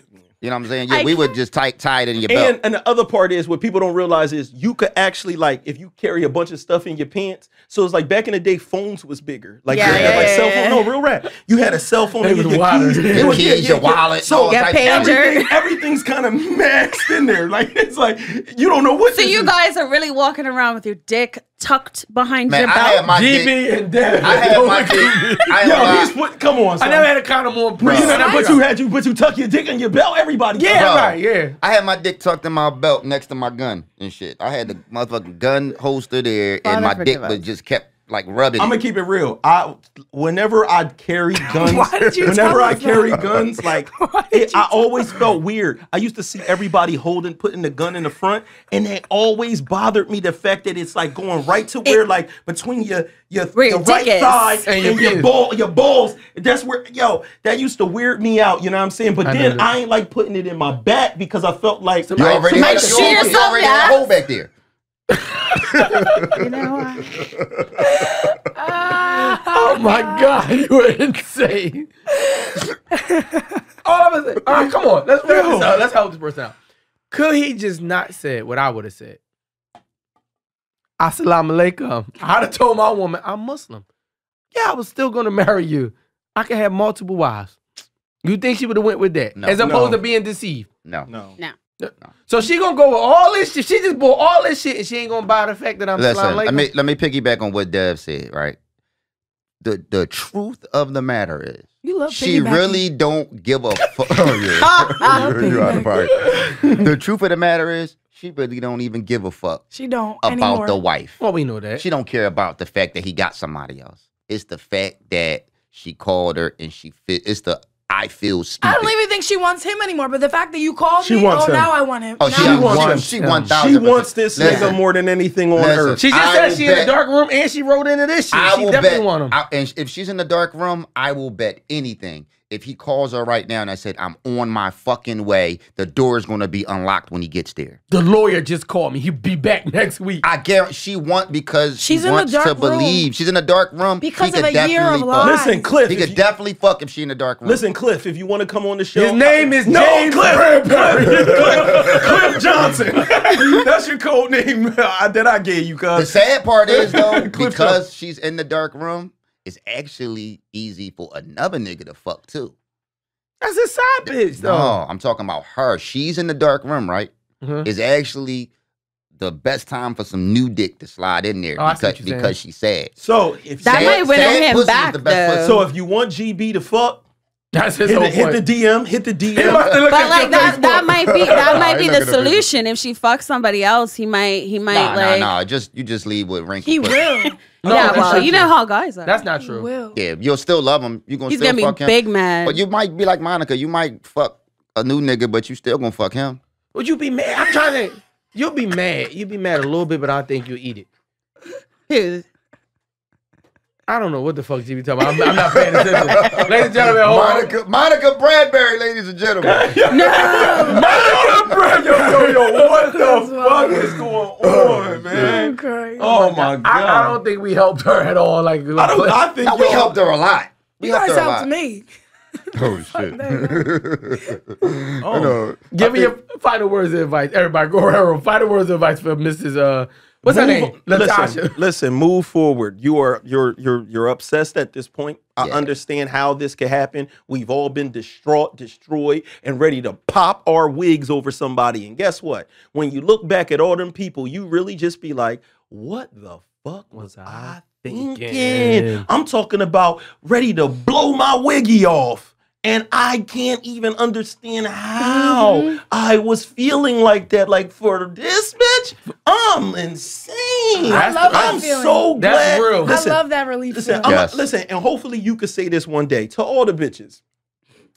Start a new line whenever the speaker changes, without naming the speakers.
You know what I'm saying? Yeah,
I
we would just tie, tie it in your belt.
And and the other part is what people don't realize is you could actually like if you carry a bunch of stuff in your pants. So it's like back in the day, phones was bigger. Like
Yeah,
you had
yeah,
like
yeah,
cell phone. No, real rap. You had a cell phone.
It was
your
wider.
keys.
Your
It was-
keys, your wallet,
So
all
Yeah,
types of-
pager.
everything, everything's kind of maxed in there. Like it's like you don't know what.
So
this
you
is.
guys are really walking around with your dick tucked behind
Man,
your
I
belt.
had my dick.
And Dev.
I had my dick. I
Yo, he's put. Come on,
I never had a condom on.
But you,
bro.
know, but you had you, but you tuck your dick in your belt. Everybody.
Yeah.
Bro.
right. Yeah.
I had my dick tucked in my belt next to my gun and shit. I had the motherfucking gun holster there,
Father,
and my dick
forgive
was just kept like rubbing.
I'm gonna keep it real. I whenever I carry guns,
Why did you
whenever
tell
I
us
carry
that?
guns, like it, I
tell
always felt weird. I used to see everybody holding, putting the gun in the front, and it always bothered me the fact that it's like going right to where, like between your your,
Where
your
your
right
dick is.
thigh
And
and,
your
your ball, your balls. That's where yo. That used to weird me out. You know what I'm saying? But
I
then. I ain't like putting it in my back because I felt like
you already
Make
had, you
sure
already, you already had a hole back there.
You know what?
Oh my God, you are insane. All I'm gonna say, all right, come on, let's wrap this out. Let's help this person out. Could he just not said what I would have said? Assalamu alaikum. I'd have told my woman, I'm Muslim. Yeah, I was still gonna marry you. I can have multiple wives. You think she would have went with that?
No.
As opposed
No.
to being deceived.
No.
no.
No.
So she gonna go with all this shit. She just bought all this shit and she ain't gonna buy the fact that I'm
Listen, let me let me piggyback on what Dev said. Right. The the truth of the matter is,
You love
she really don't give a fuck. oh yeah, you out of pocket. The truth of the matter is, she really don't even give a fuck
She don't
about
anymore.
the wife.
well, we know that.
She don't care about the fact that he got somebody else. It's the fact that she called her and she fit. It's the I feel stupid.
I don't even think she wants him anymore. But the fact that you called
She
me,
wants
oh,
him.
now I want him.
Oh,
Now
she,
I
wants
wants
him.
She
Yeah.
wants.
She wants this
Listen.
nigga more than anything on
Listen.
earth.
She just
I
said
will
she in the dark room and she wrote into this shit.
I
she definitely
bet.
want him.
I, and if she's in the dark room, I will bet anything. If he calls her right now and I said, "I'm on my fucking way," the door is going to be unlocked when he gets there.
the lawyer just called me. He'll be back next week.
I guarantee she want because
She's
she wants
dark
to
room.
believe she's in the dark room
Because
he
of a year of
definitely
lies.
Listen, Cliff.
He could
you-
definitely fuck if she in the dark room.
Listen, Cliff, if you want to come on the show,
His name is
no,
James
Cliff,
Bradbury.
Cliff, Cliff Johnson. That's your code name that I gave you,
the sad part is though,
Cliff
because she's in the dark room, it's actually easy for another nigga to fuck too.
That's a side bitch, though.
No, I'm talking about her. She's in the dark room, right?
Mhm.
It's actually the best time for some new dick to slide in there
Oh, I see what
because
you're
because she's sad.
So if
That
Sad-
might win him back,
the best
though.
so if you want GB to fuck,
That's his
hit
whole
the, hit the DM, hit the DM.
But like that,
Facebook.
that might be that might be the
at the video.
solution. If she fucks somebody else, he might he might
Nah,
like
nah, nah. Just you just leave with wrinkles.
He will.
No,
yeah. Well, you
true.
know how guys are.
That's not
He
true.
will.
Yeah, you'll still love him. You're gonna
He's
still
gonna
fuck
be
him.
big mad.
But you might be like Monica. You might fuck a new nigga, but you still gonna fuck him.
Would you be mad? I'm trying to. You'll be mad. You'll be mad a little bit, but I think you'll eat it.
Who?
I don't know what the fuck you be talking about. I'm, I'm not paying attention. Ladies and gentlemen, hold on.
Monica, Monica Bradbury, ladies and gentlemen.
Monica Brown, yo, yo, yo, what the
That's
fuck
wild.
is going on, man?
Okay.
Oh my god!
I, I don't think we helped her at all. Like,
I don't. I think
Now, we helped her a lot. We
you guys
her a
helped
lot.
me.
Oh shit.
Oh.
Give me your final words of advice. Everybody, go around. Final words of advice for Mrs. Uh, what's her name?
Listen, listen, move forward. You are you're you're you're obsessed at this point. I
Yeah.
understand how this could happen. We've all been distraught, destroyed, and ready to pop our wigs over somebody. And guess what? When you look back at all them people, you really just be like, what the fuck was I thinking?
thinking?
I'm talking about ready to blow my wiggy off. And I can't even understand how
Mm-hmm.
I was feeling like that. Like for this bitch, I'm insane.
I
love that
I'm
feeling.
so
That's real.
Listen,
I love that relief.
Listen,
feeling.
I'm
Yes.
listen, and hopefully you could say this one day to all the bitches